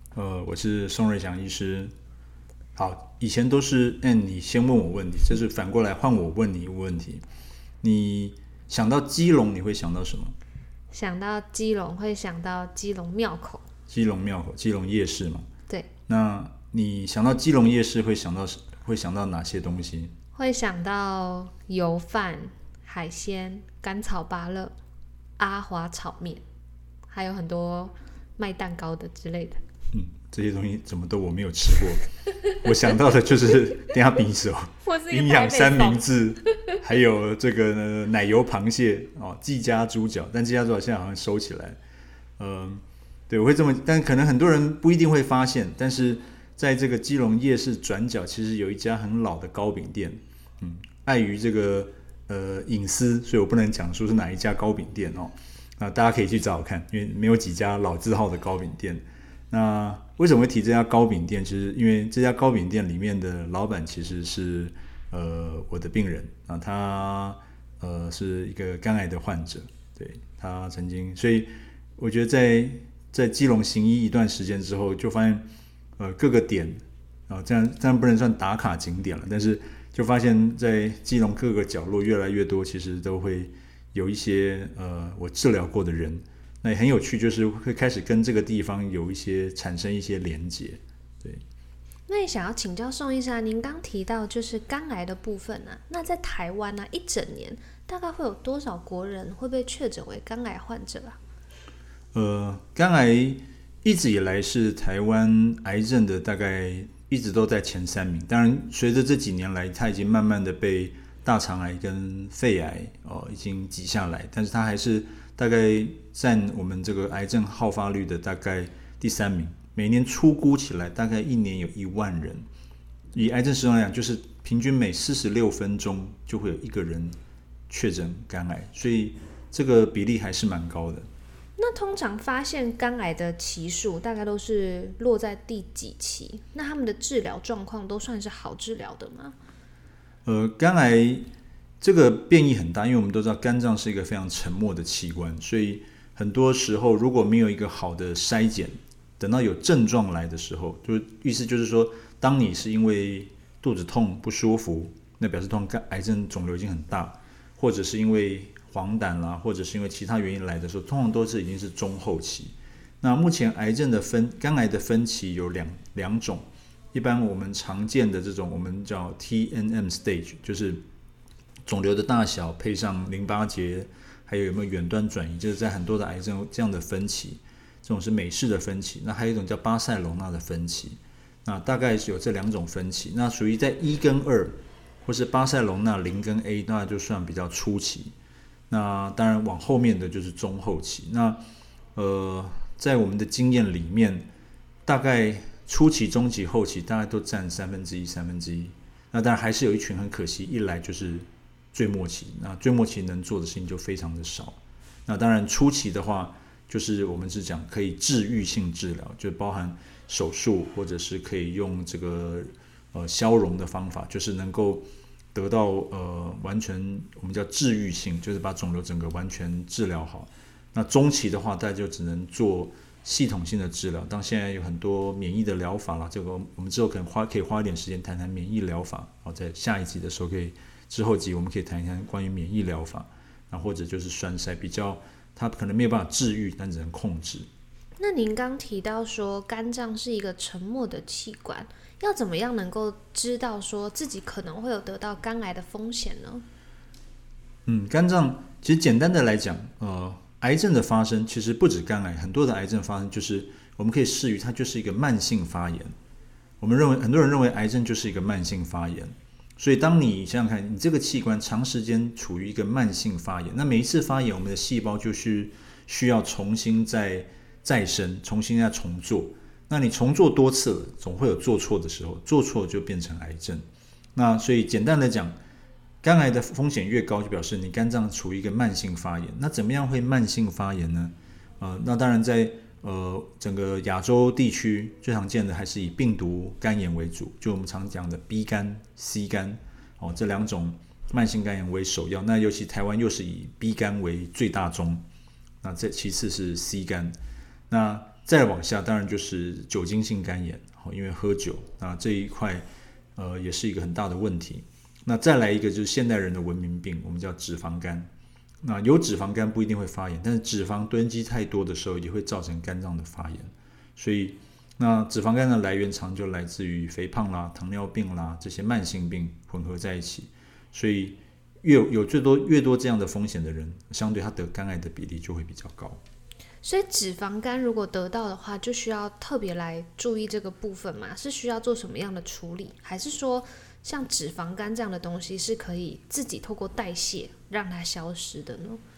呃，我是宋瑞祥医师。好，以前都是 Ann，你先问我问题，这是反过来换我问你一个问题。你想到基隆，你会想到什么？想到基隆，会想到基隆庙口。基隆庙口，基隆夜市嘛。对。那你想到基隆夜市，会想到会想到哪些东西？会想到油饭、海鲜、甘草芭乐、阿华炒面，还有很多卖蛋糕的之类的。嗯，这些东西怎么都我没有吃过。我想到的就是等下比手、营养三明治，还有这个奶油螃蟹哦，季家猪脚，但季家猪脚现在好像收起来。嗯、呃，对，我会这么，但可能很多人不一定会发现，但是在这个基隆夜市转角，其实有一家很老的糕饼店。嗯，碍于这个呃隐私，所以我不能讲说是哪一家糕饼店哦。那大家可以去找找看，因为没有几家老字号的糕饼店。那为什么会提这家糕饼店？其实因为这家糕饼店里面的老板其实是呃我的病人啊，他呃是一个肝癌的患者，对，他曾经，所以我觉得在在基隆行医一段时间之后，就发现呃各个点啊，这样这样不能算打卡景点了，但是。就发现，在基隆各个角落，越来越多，其实都会有一些呃，我治疗过的人，那也很有趣，就是会开始跟这个地方有一些产生一些连结。对，那也想要请教宋医生，您刚提到就是肝癌的部分呢、啊，那在台湾呢、啊，一整年大概会有多少国人会被确诊为肝癌患者啊？呃，肝癌一直以来是台湾癌症的大概。一直都在前三名，当然随着这几年来，它已经慢慢的被大肠癌跟肺癌哦已经挤下来，但是它还是大概占我们这个癌症好发率的大概第三名。每年初估起来，大概一年有一万人，以癌症死亡来讲，就是平均每四十六分钟就会有一个人确诊肝癌，所以这个比例还是蛮高的。那通常发现肝癌的期数大概都是落在第几期？那他们的治疗状况都算是好治疗的吗？呃，肝癌这个变异很大，因为我们都知道肝脏是一个非常沉默的器官，所以很多时候如果没有一个好的筛检，等到有症状来的时候，就意思就是说，当你是因为肚子痛不舒服，那表示通常肝癌症肿瘤已经很大，或者是因为黄疸啦，或者是因为其他原因来的时候，通常都是已经是中后期。那目前癌症的分肝癌的分期有两两种，一般我们常见的这种我们叫 TNM stage，就是肿瘤的大小配上淋巴结，还有有没有远端转移，就是在很多的癌症这样的分期，这种是美式的分期。那还有一种叫巴塞隆纳的分期，那大概是有这两种分期。那属于在一跟二，或是巴塞隆纳零跟 A，那就算比较初期。那当然，往后面的就是中后期。那呃，在我们的经验里面，大概初期、中期、后期，大概都占三分之一、三分之一。那当然还是有一群很可惜，一来就是最末期。那最末期能做的事情就非常的少。那当然初期的话，就是我们是讲可以治愈性治疗，就包含手术或者是可以用这个呃消融的方法，就是能够。得到呃完全我们叫治愈性，就是把肿瘤整个完全治疗好。那中期的话，大家就只能做系统性的治疗。当现在有很多免疫的疗法了，这个我们之后可能花可以花一点时间谈谈免疫疗法。好，在下一集的时候可以之后集我们可以谈一谈关于免疫疗法。那或者就是栓塞，比较它可能没有办法治愈，但只能控制。那您刚提到说肝脏是一个沉默的器官，要怎么样能够知道说自己可能会有得到肝癌的风险呢？嗯，肝脏其实简单的来讲，呃，癌症的发生其实不止肝癌，很多的癌症发生就是我们可以视于它就是一个慢性发炎。我们认为很多人认为癌症就是一个慢性发炎，所以当你想想看，你这个器官长时间处于一个慢性发炎，那每一次发炎，我们的细胞就是需要重新再再生，重新再重做。那你重做多次，总会有做错的时候，做错就变成癌症。那所以简单来讲，肝癌的风险越高，就表示你肝脏处于一个慢性发炎。那怎么样会慢性发炎呢？呃，那当然在呃整个亚洲地区最常见的还是以病毒肝炎为主，就我们常讲的 B 肝、C 肝哦，这两种慢性肝炎为首要。那尤其台湾又是以 B 肝为最大宗。那这其次是 C 肝，那再往下当然就是酒精性肝炎，因为喝酒，那这一块呃也是一个很大的问题。那再来一个就是现代人的文明病，我们叫脂肪肝。那有脂肪肝不一定会发炎，但是脂肪堆积太多的时候，也会造成肝脏的发炎。所以，那脂肪肝的来源常就来自于肥胖啦、糖尿病啦这些慢性病混合在一起。所以，越有最多越多这样的风险的人，相对他得肝癌的比例就会比较高。所以，脂肪肝如果得到的话，就需要特别来注意这个部分嘛？是需要做什么样的处理，还是说？像脂肪肝这样的东西是可以自己透过代谢让它消失的呢？